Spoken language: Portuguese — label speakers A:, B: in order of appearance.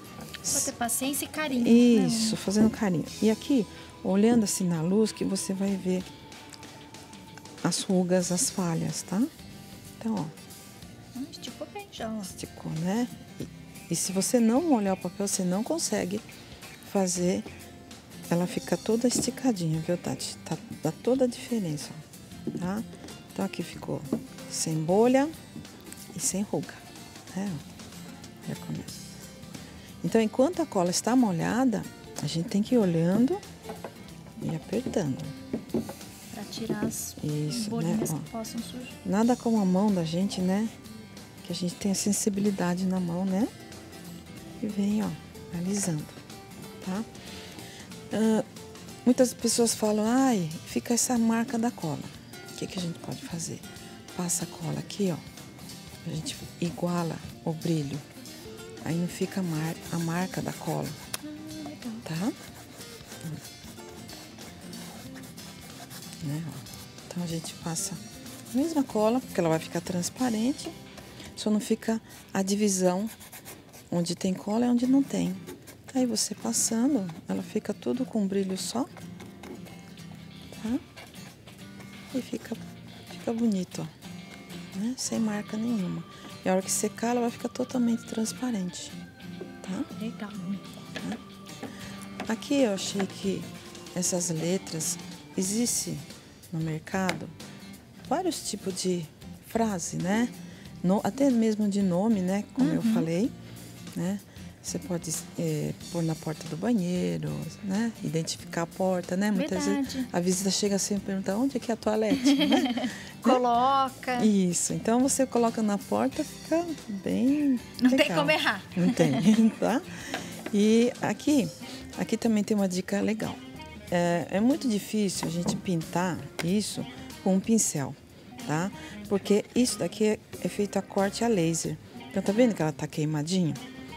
A: Só ter paciência e carinho. Né,
B: Isso, né? fazendo carinho. E aqui, olhando assim na luz, que você vai ver as rugas, as falhas, tá? Então, ó.
A: Hum, esticou bem já, ó.
B: Esticou, né? E, e se você não olhar o papel, você não consegue fazer ela fica toda esticadinha, viu, Tati? Tá, dá toda a diferença, tá? Então aqui ficou sem bolha e sem ruga, né? Então, enquanto a cola está molhada, a gente tem que ir olhando e apertando.
A: Para tirar as Isso, bolinhas né? que possam surgir.
B: Nada como a mão da gente, né? Que a gente tem a sensibilidade na mão, né? E vem, ó, alisando, tá? Uh, muitas pessoas falam, ai, fica essa marca da cola. Que, que a gente pode fazer? Passa a cola aqui, ó. A gente iguala o brilho. Aí não fica a, mar a marca da cola. Tá? Né, então a gente passa a mesma cola, porque ela vai ficar transparente. Só não fica a divisão onde tem cola e onde não tem. Aí você passando, ela fica tudo com brilho só. Tá? E fica, fica bonito, ó. Né? Sem marca nenhuma. E a hora que secar, ela vai ficar totalmente transparente. Tá?
A: Legal.
B: Tá? Aqui eu achei que essas letras, existe no mercado vários tipos de frase, né? No, até mesmo de nome, né? Como uhum. eu falei, né? Você pode é, pôr na porta do banheiro, né? Identificar a porta, né? Muitas
A: Verdade.
B: vezes a visita chega assim e pergunta onde é que é a toalete, né?
A: Coloca.
B: Isso. Então você coloca na porta, fica bem
A: Não
B: legal.
A: tem como errar.
B: Não tem, tá? E aqui, aqui também tem uma dica legal. É, é muito difícil a gente pintar isso com um pincel, tá? Porque isso daqui é, é feito a corte a laser. Então tá vendo que ela tá queimadinha?